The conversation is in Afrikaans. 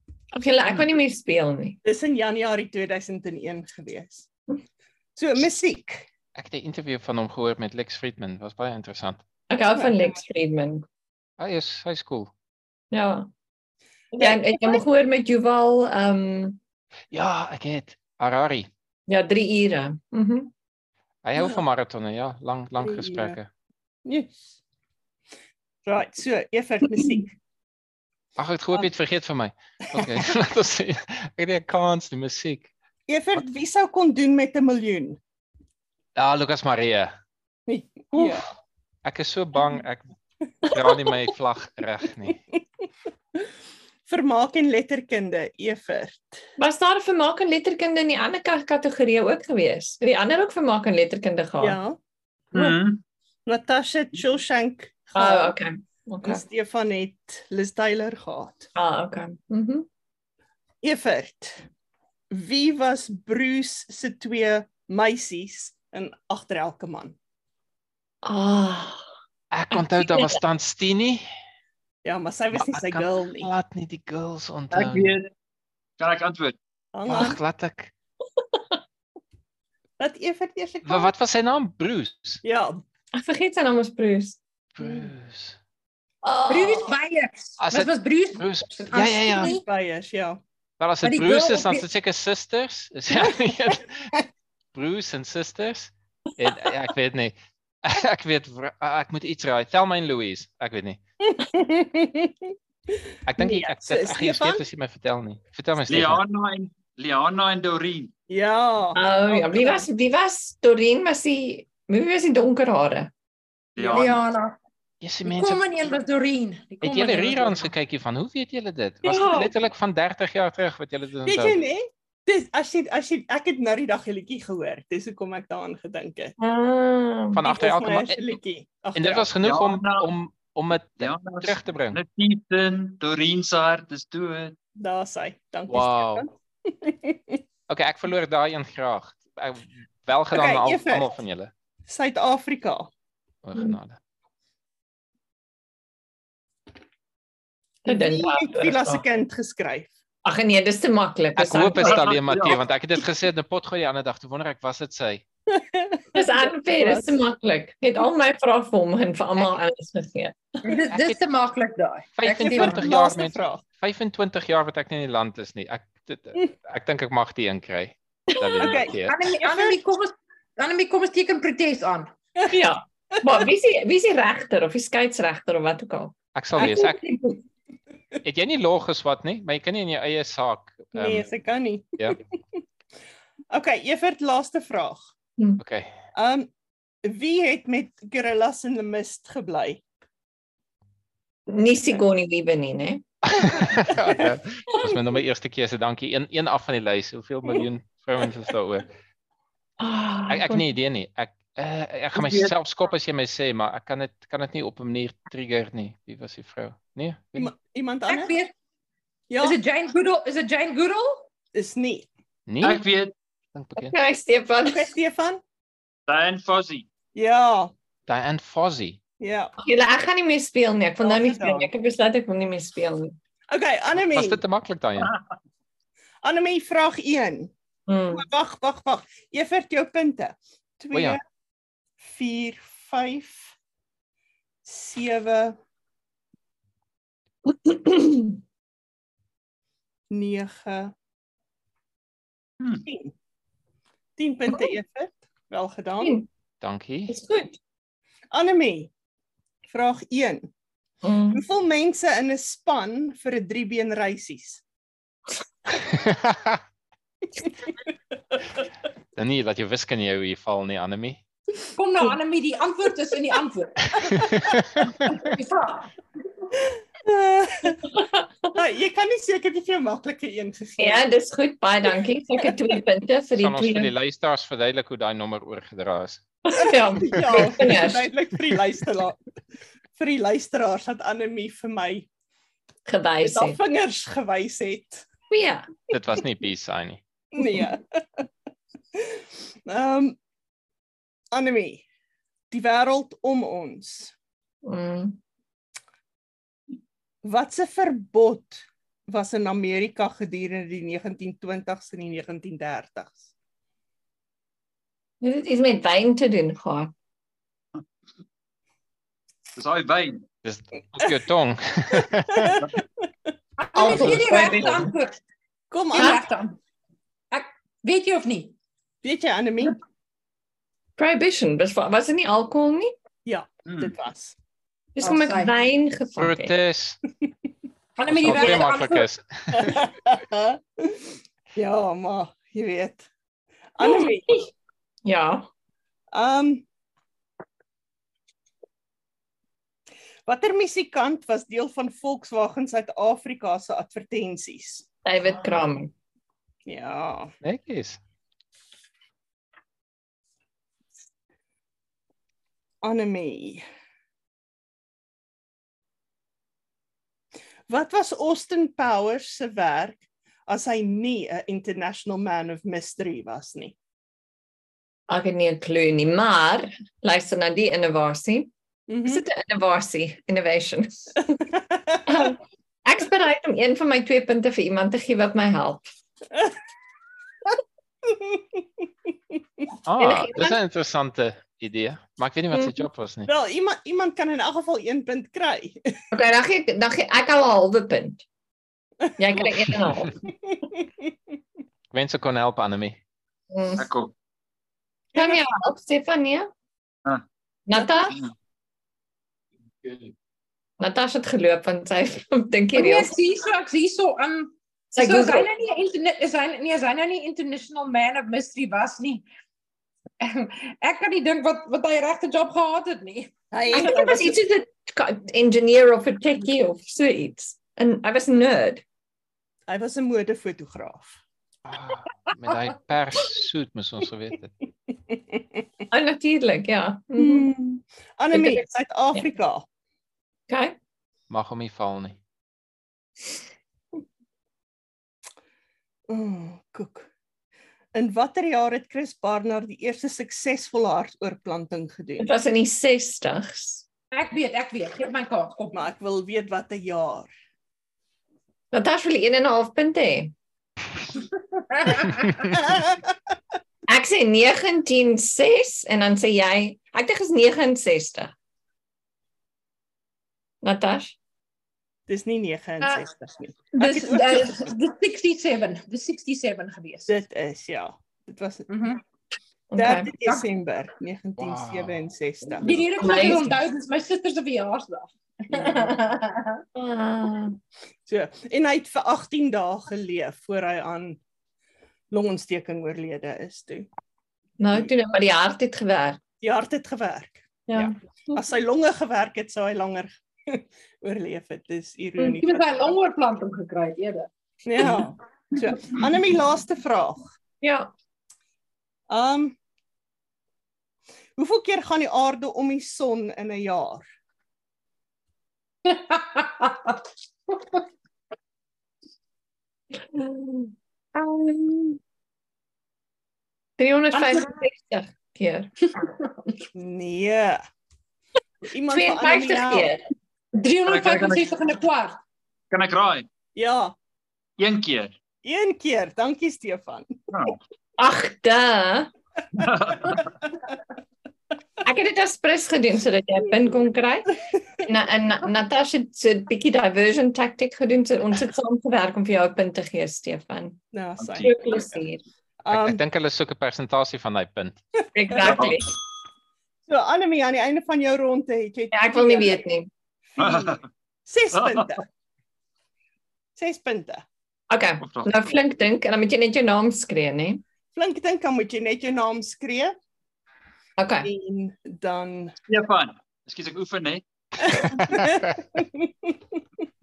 Of julle ek wil nie meer speel nie. Dis in Januarie 2001 gewees. So, musiek. Ek het 'n interview van hom gehoor met Lex Friedman, was baie interessant. Ek hou van Lex Friedman. Hy is hy's cool. Ja. Ja, en ek het hom gehoor met Juval ehm um, Ja, ek het Harari. ja, 3 ure. Mhm. Mm Hy hou Ja. van maratonne, ja, lang lang Drie ure. gesprekke. Yes. Right, so Evert musiek. Ag, ek hoop jy het vergeet van my. Okay, laat ons sien. Ek het nie 'n kans die musiek. Evert, wie sou kon doen met 'n miljoen? Ja, Lucas Maria. Nee, Oef, ja. Ek is so bang ek dra nie my vlag reg nie. Vermaak en letterkunde, Evert. Was daar vermaak en letterkunde in die ander ka- kategorie ook gewees? Het die ander ook vermaak en letterkunde Ja. gehad? ja. Mm. Natasha Chilshank gehad. Oh, okay. Okay. En Stefan het Liz Taylor gehad. Ah, okay. Mhm. Mm Evert. Wie was Bruce se twee meisies in agter elke man? ah. Ek onthou daar was Tantini. Ja, maar sy was nie Maar sy ek kan girl nie. Laat nie die girls Ek onthou. weet. Kan ek antwoord? Hang aan. Wag, laat ek. Dat Evert eers ek. Wa- Wat was sy naam? Bruce. Ja, Ek vergeet sy naam is Bruce. Bruce. Oh. Bruce Byers. As Dit het- was Bruce. Bruce. As Ja ja ja. die- Beyers, ja. Wel as Maar dit die Bruce girl is op dan die- se seker sisters. Is ja. Bruce en sisters. En eh, ja, ek weet nie. Ek weet wra- ah, ek moet iets raai. Tel my en Louise. Ek weet nie. Ek dink Nee, nee, ek so, dit ek gaan Stefan? steeds as jy my vertel nie. Vertel my Stefan. Liana en Liana en Doreen. ja. Ah, Oh, ja, wie was wie was Doreen was sy Wie was die donker hare? Liana. Ja. Liana. Yes, Die mense. kom in een was Doreen. Die kom Het julle in een was reruns Doreen. gekyk hiervan? Hoe weet julle dit? Was Ja. dit letterlik van 30 jaar terug wat julle dit Weet jy onthou? nie? Dis as jy as jy ek het nou die dag 'n liedjie gehoor. Dis hoekom ek daaraan gedink het. Ah. Van agter elke man. se liedjie. En dit was genoeg om Ja, nou. om om dit Liana terug te bring. Nathan, Doreen se hart is dood. daar sy. Dankie. Wow. Stefan. Okay, ek verloor daai een graag. Ek wel gedaan Okay, aan al Evert. Mm. almal van julle. Suid-Afrika. O genade. Ek dink Wie het Vila se kind geskryf. Ag nee, dis te maklik. Ek Dis hoop is unfair. dit alleen Matthee Ja. want ek het dit gesê in 'n pot gooi die ander dag. Toe wonder ek was dit sy. Dis unfair, dis te maklik. Ek het al my vrae vir hom en vir almal anders gegee. Dis dis te maklik daai. Ek sê 25 wat- jaar Laaste mense. vraag. 25 jaar wat ek nie in die land is nie. Ek dit, ek dink ek mag die een kry. Alleen Okay, Matthee. Annemie Annemie kom ons Annemie kom ons teken protes aan. Ja. Maar wie is die- wie is die regter of die skeieregter of wat ook al? Ek sal Ek lees. Oh, nee, Ek Nee, het jy nie law geswat nie, maar jy kan nie in jou eie saak. ehm, Nee, sy kan nie. ja. Okay, Evert laaste vraag. Okay. Um Wie het met Gorillas in the Mist gebly? Nie Sigourney Weaver nie, né? ja, ja. Ons moet nog my eerste keer se dankie. Een een af van die lys. Hoeveel miljoen vrouens is daaroor? Ah, Ek ek het nie idee nie. Ek uh, ek gaan myself skop as jy my sê, maar ek kan dit kan dit nie op 'n manier trigger nie. Wie was die vrou? Nee. weet nie. Iemand, iemand Ek anders? weet, is Ja, dit Jane Goodall? Is dit Jane Goodall? is nie. Nee. Ek weet Dink bekend. Hy Ja, Stefan. Ek Stefan? Diane Fozzie. Ja, Diane Fozzie. ja. Julle ek gaan nie meer speel nie. Ek wil nou nie Daar's speel nie. Ek het besluit ek wil nie meer speel nie. Okay, Was Annelie. dit te maklik Diane? Annelie vraag 1. Mm. O, Wag, wag, wag. Evert jou punte. 2 O ja. 4 5 7 9 Hmm. 10. 10 punte Evert. Wel gedaan. Tien. Dankie. Dis goed. Annelie. Vraag 1. Mm. Hoeveel mense in 'n span vir 'n driebeen reisies? Dan nie dat jou wiskunde jou hier val nie, Annelie. Kom nou Annelie, die antwoord is in die antwoord. Die vraag. nou, jy kan nie seker die veel maklike een gegee Ja, dis goed. Baie dankie. So ek het 2 punte vir die Kan ons vir die twee. luisteraars verduidelik hoe daai nommer oorgedra is? Ja. Ja, vingers. duidelik vir die luisteraar vir die luisteraars dat Annelie vir my gewys met haar het. vingers gewys het. Ja. Dit was nie peace sign nie. Nee. Ehm um, Annelie, die wêreld om ons. Mm. Watse verbod was in Amerika gedurende die 1920s en die 1930s? Dit het iets met wyn te doen gehad. Dis daai wyn. Dis op jou tong. Alkohol Annelie, gee die is baie regte beter. antwoord. Kom Die aan, regte antwoord. Ek weet jy of nie? weet jy Annelie, Prohibition, was was dit nie alkohol nie? Hmm. dit was. Dis kom ek Afsy. wyn gevat het. Protes. Annelie, Dit die is baie regte maklik antwoord. is. ja, maar jy weet. Annelie, Ja. ehm um, Watter musikant was deel van Volkswagen Suid-Afrika se advertensies? David Kramer. Ja. Netjies. Anime. Wat was Austin Powers se werk as hy nie 'n international man of mystery was nie? Ek het nie 'n klou nie, maar luister na die innovasie. Is Mhm. dit 'n innovasie? Innovation. Ehm, Ek is bereid om een van my twee punte vir iemand te gee wat my help. Ah, Enige dis 'n interessante idee. Maar ek weet nie wat sy Mm. job was nie. Wel, iemand iemand kan in elk geval 1 punt kry. Okay, dan gee ek dan gee ek al 'n halwe punt. Jy kry 1 en 'n half. Ek wens ek kon help Annelie. Mm. Ek kom. Kan jy help Stefanie? Ah. Natasha, Natasha het geloop want sy dink Ek hierdie weet hierso, ek hierso aan sy so Oh, um, is hy Google. nou nie 'n internet is hy nie is hy nou nie international man of mystery was nie. Ek kan nie dink wat wat hy regte job gehad het nie. Hy Ek dink dit was iets soos 'n engineer of 'n techie of so iets. En I was a nerd. hy was 'n modefotograaf. Ah, met daai perssuit moes ons geweet het. Oh, natuurlik, ja. Mhm. Hmm. Annelie, Suid-Afrika. Okay. Mag hom nie val nie. Mm, koek. In watter jaar het Chris Barnard die eerste suksesvolle hartoortplanting Dit gedoen? was in die 60s. Ek weet, ek weet. Geef my kaart op. Maar ek wil weet watter jaar. Natasha wil 1 en 'n half punte hê. Ek sê 196 en dan sê jy, ek dink is 69. Natasha, Dis nie 69 nie. Dis dis dis 67, dis 67 gewees. Dit is ja. Dit was 13 Mhm. okay. Desember 1967. Die rede vir my Amazing. onthou dis my suster se verjaarsdag. Ah, So, en hy het vir 18 dae geleef voor hy aan longontsteking oorlede is toe. nou toe nou maar die hart het gewerk. Die hart het gewerk. Ja. Ja. As sy longe gewerk het, sou hy langer oorleef het. Dis ironie. Miskien het hy 'n longoortplanting gekry het eerder. Ja. So, Annelie laaste vraag. Ja. Um Hoeveel keer gaan die aarde om die son in 'n jaar? Um, 365 keer. Nee. Iemand vir Annelie 52 help. keer. 365 en 'n kwart. Kan ek raai? Ja, Een keer. een keer. Dankie Stefan. Ag, da. Ek het dit as pres gedoen sodat jy 'n pin kon kry. Na en Na- Natasha het so 'n bietjie diversion tactic gedoen. So ons het saamgewerk om vir jou 'n punt te gee, Stefan. Nou, sy. Dankie. Veel plesier. Ek, Um ek dink hulle soek 'n persentasie van daai punt. Exactly. so Annelie aan die einde van jou ronde het jy Ja, ek wil nie weet nie. Nou 6 punte. 6 punte. Okay. Nou flink dink en dan moet jy net jou naam skree, nê? Flink dink dan moet jy net jou naam skree Okay. en dan Stefan. Ekskuus ek oefen hè.